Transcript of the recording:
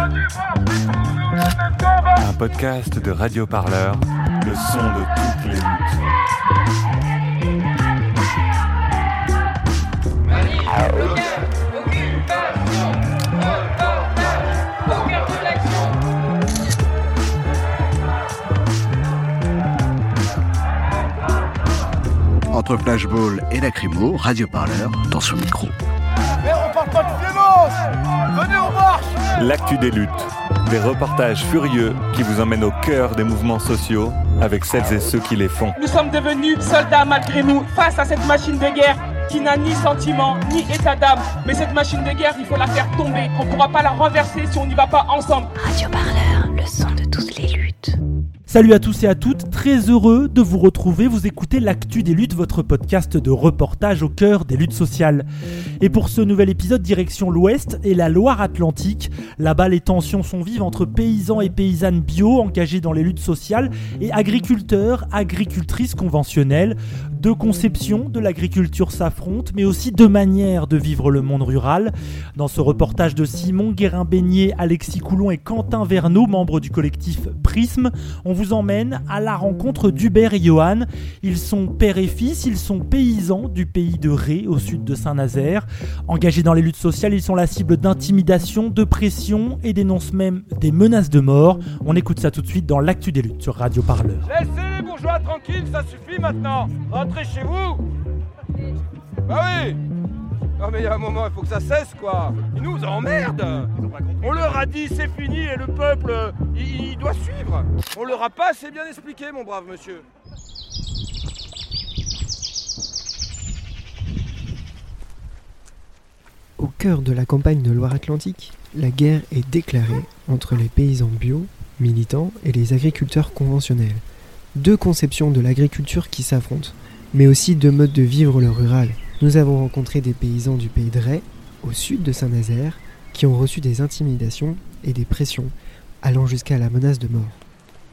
Un podcast de Radio Parleur, le son de toutes les luttes. Entre Flashball et Lacrymo, Radio Parleur dans son micro. Mais on parle pas de violence Venez, on marche L'actu des luttes. Des reportages furieux qui vous emmènent au cœur des mouvements sociaux avec celles et ceux qui les font. Nous sommes devenus soldats malgré nous face à cette machine de guerre qui n'a ni sentiment ni état d'âme. Mais cette machine de guerre, il faut la faire tomber. On ne pourra pas la renverser si on n'y va pas ensemble. Radio Parleur, Salut à tous et à toutes, très heureux de vous retrouver. Vous écoutez L'Actu des luttes, votre podcast de reportage au cœur des luttes sociales. Et pour ce nouvel épisode, direction l'Ouest et la Loire-Atlantique. Là-bas, les tensions sont vives entre paysans et paysannes bio engagés dans les luttes sociales et agriculteurs, agricultrices conventionnelles. Deux conceptions de l'agriculture s'affrontent, mais aussi deux manières de vivre le monde rural. Dans ce reportage de Simon Guérin-Beignet, Alexis Coulon et Quentin Verneau, membres du collectif Prisme, on vous emmène à la rencontre d'Hubert et Johan. Ils sont père et fils, ils sont paysans du pays de Ré, au sud de Saint-Nazaire. Engagés dans les luttes sociales, ils sont la cible d'intimidation, de pression et dénoncent même des menaces de mort. On écoute ça tout de suite dans l'actu des luttes sur Radio Parleur. Chez vous. Bah oui. Non mais il y a un moment, il faut que ça cesse quoi. Ils nous emmerdent. On leur a dit c'est fini et le peuple, il, il doit suivre. On leur a pas assez bien expliqué mon brave monsieur. Au cœur de la campagne de Loire-Atlantique, la guerre est déclarée entre les paysans bio, militants, et les agriculteurs conventionnels. Deux conceptions de l'agriculture qui s'affrontent, mais aussi deux modes de vivre le rural. Nous avons rencontré des paysans du pays de Ray, au sud de Saint-Nazaire, qui ont reçu des intimidations et des pressions, allant jusqu'à la menace de mort.